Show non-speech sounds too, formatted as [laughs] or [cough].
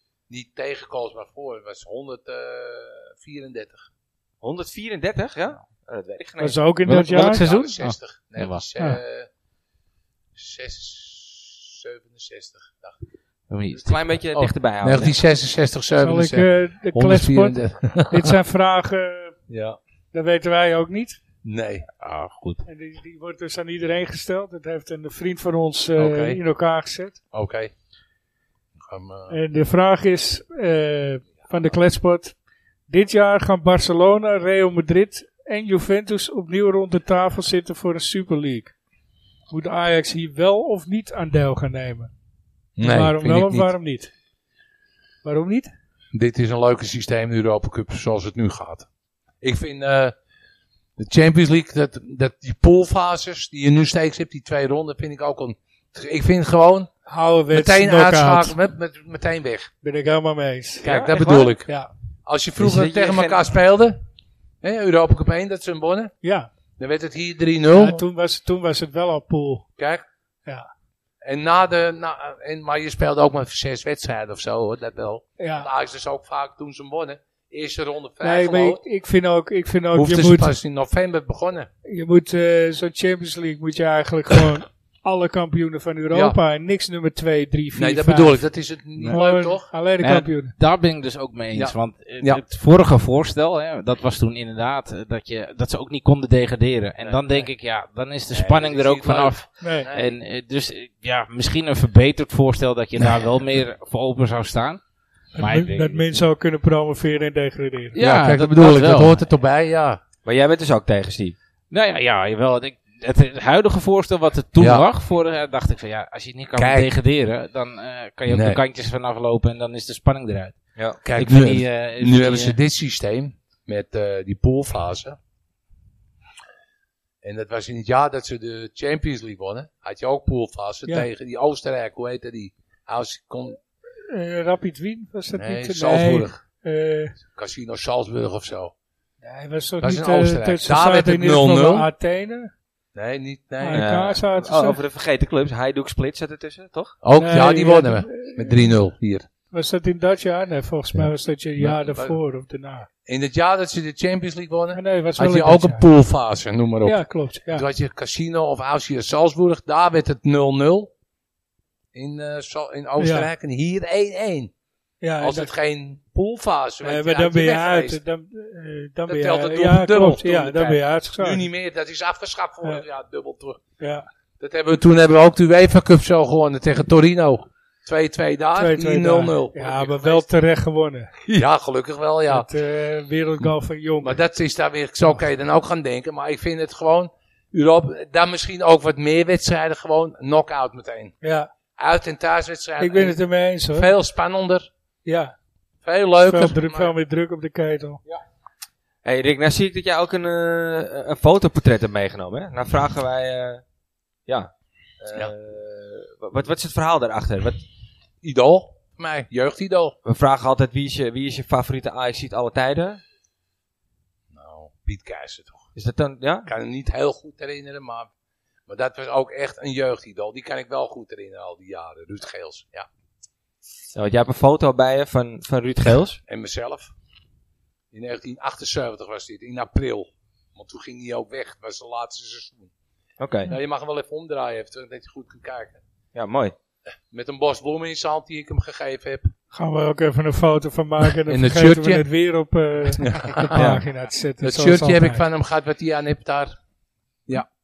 niet tegenkoos maar voor was eh, 134. 134, ja? Oh, dat weet ik geen Dat eens. was ook in Welk- dat jaar. welk seizoen? Nou, 60. Oh, ja, Nee, eh, wacht. Ja. 6, 67. dacht ik. Een klein beetje Oh, dichterbij houden. 1966, Zal ik 67. eh, de kletspot? 134. Dit zijn vragen, Ja. dat weten wij ook niet. Nee. Ah, goed. En die, die wordt dus aan iedereen gesteld. Dat heeft een vriend van ons eh, Oké. in elkaar gezet. Oké. Ik ga hem, eh, En de vraag is eh, van de kletspot. Dit jaar gaan Barcelona, Real Madrid en Juventus opnieuw rond de tafel zitten voor een Super League. Moet Ajax hier wel of niet aan deel gaan nemen? Nee, waarom vind wel ik of niet. waarom niet? Waarom niet? Dit is een leuke systeem, de Europa Cup, zoals het nu gaat. Ik vind eh, de Champions League, dat, dat die poolfases die je nu steeds hebt, die twee ronden, vind ik ook een... Ik vind gewoon Ouderwets meteen knock-out. uitschakelen, met, met, meteen weg. Ben ik helemaal mee eens. Kijk, Ja, dat echt bedoel waar? ik. Ja, Als je Dus vroeger dat je tegen geen- elkaar speelde, hè, Europa Cup 1, dat ze hem wonnen, ja. dan werd het hier 3-0. ja toen, was, toen was het wel al pool. Kijk. Ja. En na de, na, en, maar je speelde ook maar zes wedstrijden of zo, hoor, dat wel. Want Ja. Ajax is ook vaak toen ze hem wonnen. Eerste ronde Nee, vijf maar ik, ik vind ook, ik vind ook je Hoefde ze moet, dus pas in november begonnen. Je moet eh, zo'n Champions League moet je eigenlijk [coughs] gewoon alle kampioenen van Europa en niks nummer 2, 3, 4. Nee, dat bedoel ik. Dat is het niet leuk, toch? Alleen de Ja. kampioenen. Daar ben ik dus ook mee eens. Ja. Want eh, Ja. het vorige voorstel, hè, dat was toen inderdaad eh, dat, je, dat ze ook niet konden degraderen. En Nee, dan denk ik, ja, dan is de Nee, spanning dat is er ook niet leuk. vanaf. Nee. Nee. En eh, dus eh, ja, misschien een verbeterd voorstel dat je daar wel meer voor open zou staan. Maar ik Dat, men- denk- dat mensen ook kunnen promoveren en degraderen. Ja, dat- dat wel. er toch bij, ja. Maar jij bent dus ook tegen Steve. Nou ja, ja jawel. Ik, het, het huidige voorstel wat er toen Ja. lag, vorig jaar, dacht ik van ja, als je het niet kan Kijk. degraderen, dan eh, kan je ook Nee. de kantjes vanaf lopen en dan is de spanning eruit. Ja. Kijk, ik nu, vind die, eh, nu vind die, hebben eh, ze dit systeem met eh, die poolfase. En dat was in het jaar dat ze de Champions League wonnen. Had je ook poolfase Ja. tegen die Oostenrijk, hoe heette die? Aus- kon- Eh, Rapid Wien was dat nee, niet? Salzburg. Nee, eh, Casino Salzburg of zo. nee, was dat Dat is niet in eh, Oostenrijk. dat ze Daar zaten werd het in ieder geval 0-0. bij Athene? Nee, niet. Nee. Nee. elkaar zaten ze. Oh, over de vergeten clubs. Hajduk Split zat ertussen, toch? Ook, Nee, ja, die ja, wonnen dat- we. Met 3-0 hier. Was dat in dat jaar? Nee, volgens mij was dat je jaar Nee, daarvoor of daarna. Ah, In het jaar dat ze de Champions League wonnen, Nee, was wel had je in dat ook een jaar. poolfase, noem maar op. Ja, klopt. Ja. Toen had je Casino of Austria Salzburg, daar werd het 0-0. In, eh, Sal- in Oostenrijk en hier 1-1. Ja, en Als dat- het geen poolfase nee, werd, Eh, maar dan ben je weg uit. geweest. Dan, eh, dan Dat ben je telt het uit. doel Ja, dubbel klopt. toen Ja, de dan ben je tijd. uitgeschakeld. Nu niet meer, dat is afgeschaft vorig Ja. jaar, dubbel terug. Ja, Dat hebben we, toen hebben we ook de UEFA Cup zo gewonnen tegen Torino. 2-2 daar, 2-2 hier 0-0. Ja, maar wel terecht gewonnen. [laughs] Ja, gelukkig wel, ja. Het eh wereldgoal van Jong. Maar dat is daar weer, zo kan je dan ook gaan denken. Maar ik vind het gewoon, Europa, daar misschien ook wat meer wedstrijden, gewoon knock-out meteen. ja, Uit- en thuiswedstrijden. ik ben het ermee eens hoor. Veel spannender, ja, veel veel, leuker. druk, maar- veel meer druk op de ketel. Hé hey Rick, nou zie ik dat jij ook een, eh, een fotoportret hebt meegenomen. Hè? Nou vragen wij, eh, ja, eh, Ja. wa- Wat, wat is het verhaal daarachter? Wat, Idool, voor mij, jeugdidool. we vragen altijd wie is je, wie is je favoriete ajax alle tijden? Nou, Piet Keizer toch. Is dat dan, ja? Ik kan hem niet heel goed herinneren, maar, maar dat was ook echt een jeugdidool. Die kan ik wel goed herinneren al die jaren. Ruud Geels, ja. Ja, want jij hebt een foto bij je van, van Ruud Geels. En mezelf. In 1978 was dit, in april. Want toen ging hij ook weg. Het was het laatste seizoen. [laughs] Oké, Nou, je mag hem wel even omdraaien, even, zodat je goed kunt kijken. ja mooi. Met een bos bloemen in zijn hand die ik hem gegeven heb. Gaan we ook even een foto van maken en dan En het vergeten we shirtje. het weer op eh, [laughs] de pagina te zetten. Dat zoals shirtje heb ik altijd. van hem gehad, wat hij aan heeft daar.